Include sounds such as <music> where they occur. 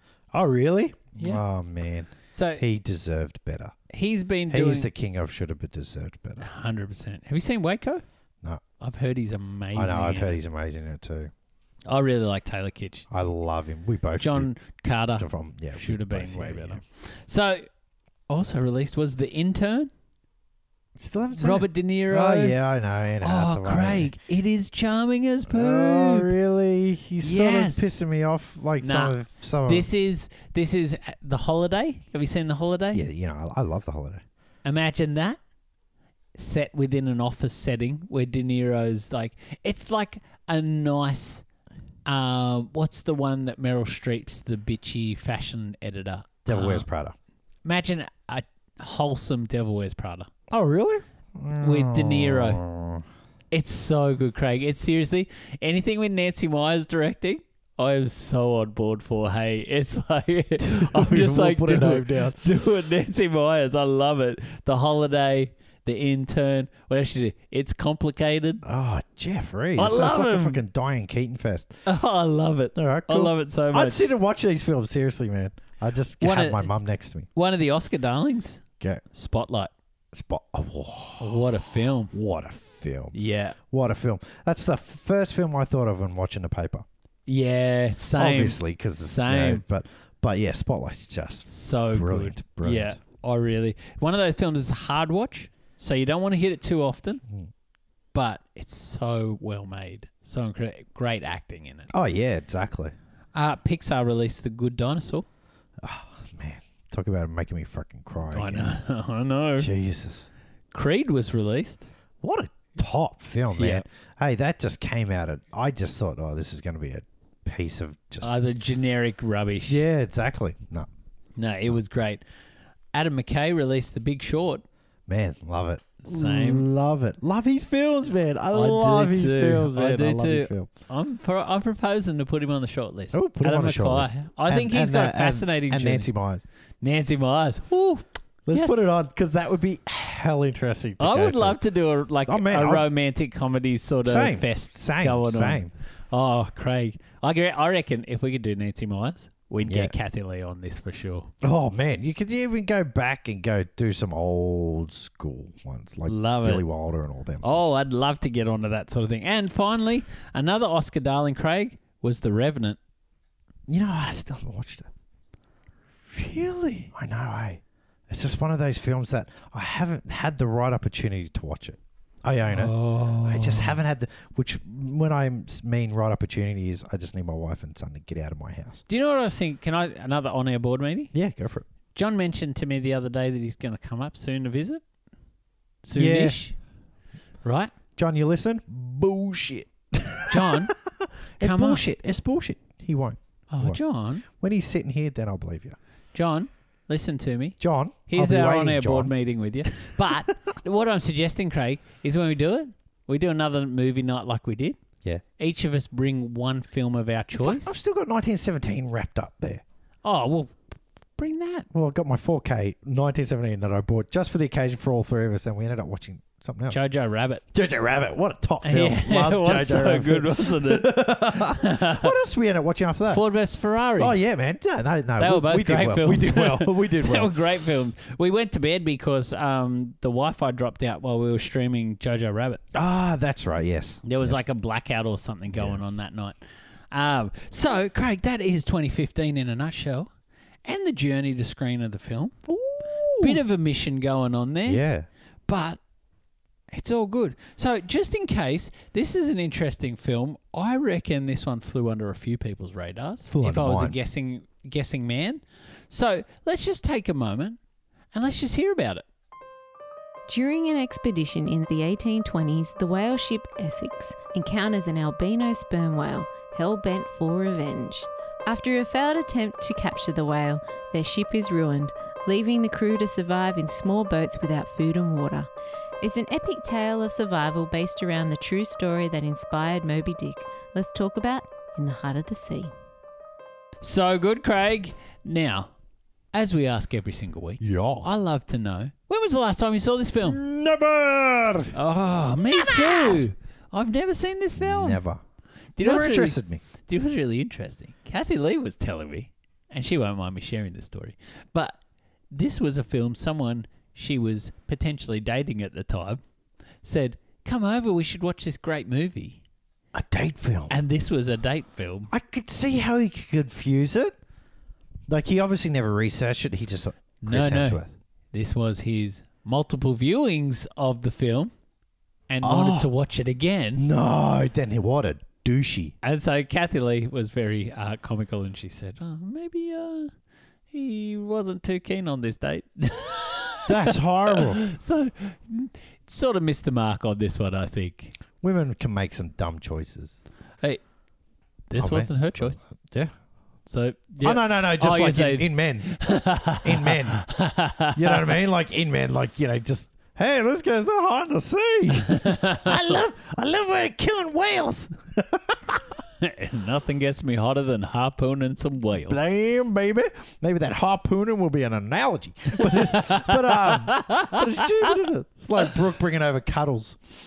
Oh, really? Yeah. Oh, man. So He deserved better. he's been He doing is the king of should have but deserved better. 100%. Have you seen Waco? No. I've heard he's amazing. I know. I've in heard it. he's amazing in it too. I really like Taylor Kitsch. I love him. We both John Carter did from yeah we should have been both- way yeah, better. yeah. So also released was The Intern, Still haven't seen it. Robert De Niro. Oh yeah, I know. Anne Oh, Hathaway. Craig, it is charming as poo. Oh really? He's Yes. sort of pissing me off. Like Nah. some of some This is this is uh, the holiday. Have you seen the holiday? of. Yeah, you know, I, I love the holiday. Imagine that set within an office setting where De Niro's like it's like a nice. Um, what's the one that Meryl Streep's the bitchy fashion editor? Devil um, Wears Prada. Imagine a wholesome Devil Wears Prada. Oh really? Oh, with De Niro. It's so good, Craig. It's seriously anything with Nancy Myers directing. I am so on board for. Hey, it's <laughs> like <laughs> I'm just We'll like put do a name it, down. <laughs> do it, Nancy Myers. I love it. The holiday, the intern. What else you do? It's <laughs> complicated. <laughs> Oh, Jeff Reeves. I That's love like him. a fucking Diane Keaton fest. I love it. All right, I cool. love it so I'd much. sit and watch these films seriously, man. I just What had a- my mum next to me. One of the Oscar darlings, Go Spotlight. spot. Oh, whoa. What a <sighs> film! what a film! Yeah, What a film! That's the first film I thought of when watching the paper. yeah, same. Obviously, because Same. but but yeah, Spotlight's just So Brilliant, good. brilliant. Yeah, I really. One of those films is a hard watch, so you don't want to hit it too often, Hmm. but it's so well made. So incre- great acting in it. Oh yeah, exactly. Uh, Pixar released The Good Dinosaur. Man, talk about making me fucking cry. I again. know. <laughs> I know. Jesus, Creed was released. what a top film, Yeah. man. Hey, that just came out. At, I just thought, oh, this is going to be a piece of just. Either Uh, generic rubbish. yeah, exactly. No, No, it was great. Adam McKay released The Big Short. man, love it. Same. Love it. Love his films, man. I, do love his too. films, I man. I, do love his too. film. I'm pro- I'm proposing to put him on the short list. Oh, put him Adam on the short McKay. list. I think And- he's and, got uh, a fascinating and, and journey. Nancy Myers. Nancy Myers. Ooh, Let's Yes. put it on because that would be hell interesting. To I go would through. love to do a like Oh, man, a I'll- romantic comedy sort of same fest same going same. on. Oh, Craig, I gre- I reckon if we could do Nancy Myers, we'd Yeah. get Kathy Lee on this for sure. Oh man, you could even go back and go do some old school ones like Love Billy it. Wilder and all them. Oh, I'd love to get onto that sort of thing. And finally, another Oscar darling, Craig was The Revenant. You know, I still haven't watched it. Really? I know, eh? It's just one of those films that I haven't had the right opportunity to watch it. I own it. Oh, I just haven't had the. Which, when I mean right opportunity, is I just need my wife and son to get out of my house. do you know what I was thinking? Can I another on air board meeting? Yeah, go for it. John mentioned to me the other day that he's going to come up soon to visit. Yeah. Soonish, right? John, you listen? Bullshit. <laughs> John, It's come on. bullshit. It's bullshit. He won't. Oh, What? John. When he's sitting here, then I'll believe you. John, listen to me. John, I'll Here's be our waiting, on air board John. meeting with <laughs> you. But what I'm suggesting, Craig, is when we do it, we do another movie night like we did. Yeah. Each of us bring one film of our I've choice. still got 1917 wrapped up there. Oh, well, bring that. Well, I got my 4K 1917 that I bought just for the occasion for all three of us, and we ended up watching something else. Jojo Rabbit. Jojo Rabbit, what a top film! <laughs> Yeah, Love it was Jojo so Rabbit. good, wasn't <laughs> it? What else we end up watching after that? Ford vs Ferrari. <laughs> Oh yeah, man. No, no, no. They we, were both we great did well. films. We did <laughs> well. We did They were well. great films. We went to bed because um, the Wi-Fi dropped out while we were streaming Jojo Rabbit. ah, that's right. Yes. There was like a blackout or something going on that night. Um, so, Craig, that is 2015 in a nutshell, and the journey to screen of the film. Bit of a mission going on there, Yeah. but it's all good. So, just in case this is an interesting film, I reckon this one flew under a few people's radars. Flew if under I was a mine. guessing guessing man, so let's just take a moment and let's just hear about it. During an expedition in the 1820s, the whale ship Essex encounters an albino sperm whale hell bent for revenge. After a failed attempt to capture the whale, their ship is ruined, leaving the crew to survive in small boats without food and water. It's an epic tale of survival based around the true story that inspired Moby Dick. Let's talk about In the Heart of the Sea. So good, Craig. Now, as we ask every single week, Yeah. I love to know when was the last time you saw this film? Never. Oh, me too. I've never seen this film. Never. Did Never interested me. Really, it was really interesting. Kathy Lee was telling me, and she won't mind me sharing this story, but this was a film someone she was potentially dating at the time said, "Come over, we should watch this great movie." A date film. And this was a date film. I could see how he could confuse it. Like he obviously never researched it. He just thought Chris no, no. Hemsworth. This was his multiple viewings of the film and wanted Oh. to watch it again. No, then he what a douchey. And so Kathy Lee was very uh, comical and she said, oh, maybe uh, he wasn't too keen on this date. <laughs> That's horrible. so sort of missed the mark on this one, I think. <laughs> Women can make some dumb choices. Hey, this Oh, man. wasn't her choice. Yeah. So, yeah. Oh no no no! Just Oh, you like say- in, in men, in men. You know what I mean? Like in men, like you know, just hey, let's go to the hard to sea. I love I love where they're killing whales. <laughs> Nothing gets me hotter than harpooning some whales. Damn, baby. Maybe that harpooning will be an analogy, <laughs> but but, um, but it's stupid. Isn't it? It's like Brooke bringing over cuddles.